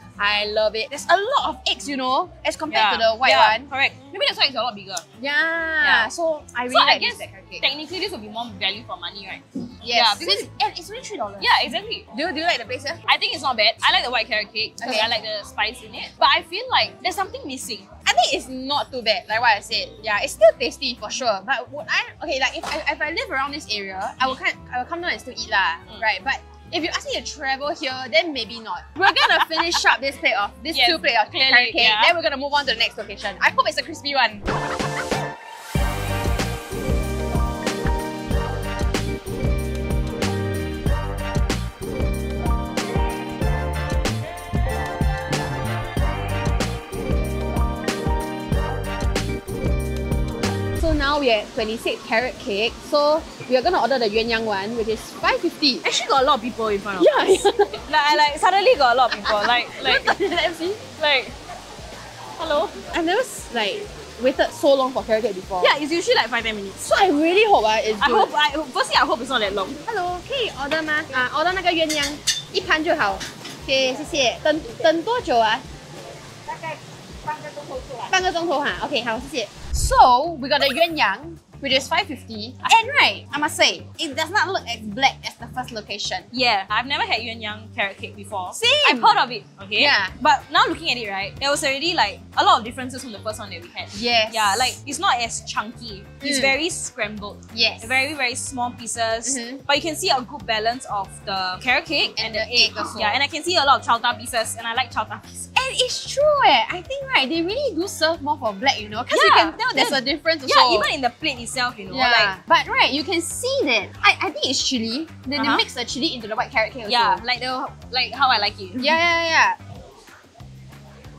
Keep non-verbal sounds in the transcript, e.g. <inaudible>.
I love it. There's a lot of eggs, you know, as compared Yeah. to the white yeah, one. Correct. Maybe that's why it's a lot bigger. Yeah. Yeah. So I really So I like guess this. Technically, this would be more value for money, right? Yes. yeah, because and it's only three dollars. Yeah, exactly. Do, you, do you like the place? Yeah? I think it's not bad. I like the white carrot cake because Okay. I like the spice in it. But I feel like there's something missing. I think it's not too bad, like what I said. Yeah, it's still tasty for sure. But would I okay, like if I, if I live around this area, I will kind I will come down and still eat lah, Mm. right? But if you ask me to travel here, then maybe not. We're <laughs> gonna finish up this plate of this Yes, two plate of clearly, carrot cake. yeah. Then we're gonna move on to the next location. I hope it's a crispy one. we had 26 carrot cake. So we are gonna order the yuan yang one, which is 550. Actually got a lot of people in front of yeah, us. Yeah. <laughs> like, like suddenly got a lot of people. <laughs> Like like like hello. I've never like waited so long for carrot cake before. Yeah, it's usually like 5 minutes. So I really hope uh, it's I hope I firstly I hope it's not that long. Hello, 可以 order 吗？啊、uh,，order ah, 那个鸳鸯一盘就好。谢谢谢谢。等等多久啊？大概半个钟头出来。半个钟头哈、啊、，OK，好，谢谢。So we got the 鸳鸯, which is 550. And right, I must say, it does not look as black as the first location. Yeah, I've never had yuan yang carrot cake before. Same. I've heard of it. Okay. Yeah. But now looking at it, right, there was already like a lot of differences from the first one that we had. Yes. Yeah, like it's not as chunky. It's Mm. very scrambled. yes. Very very small pieces, Mhm. but you can see a good balance of the carrot cake And the egg also. Yeah, and I can see a lot of chowta pieces, and I like chowta pieces. And it's true eh. I think right, they really do serve more for black, you know, because you can tell there's a difference also. Yeah, even in the plate itself, you know, Yeah, like but right, you can see that. I, I think it's chili. Then Uh-huh. they mix the chili into the white carrot cake also. yeah, like the like how I like it. yeah, yeah, yeah.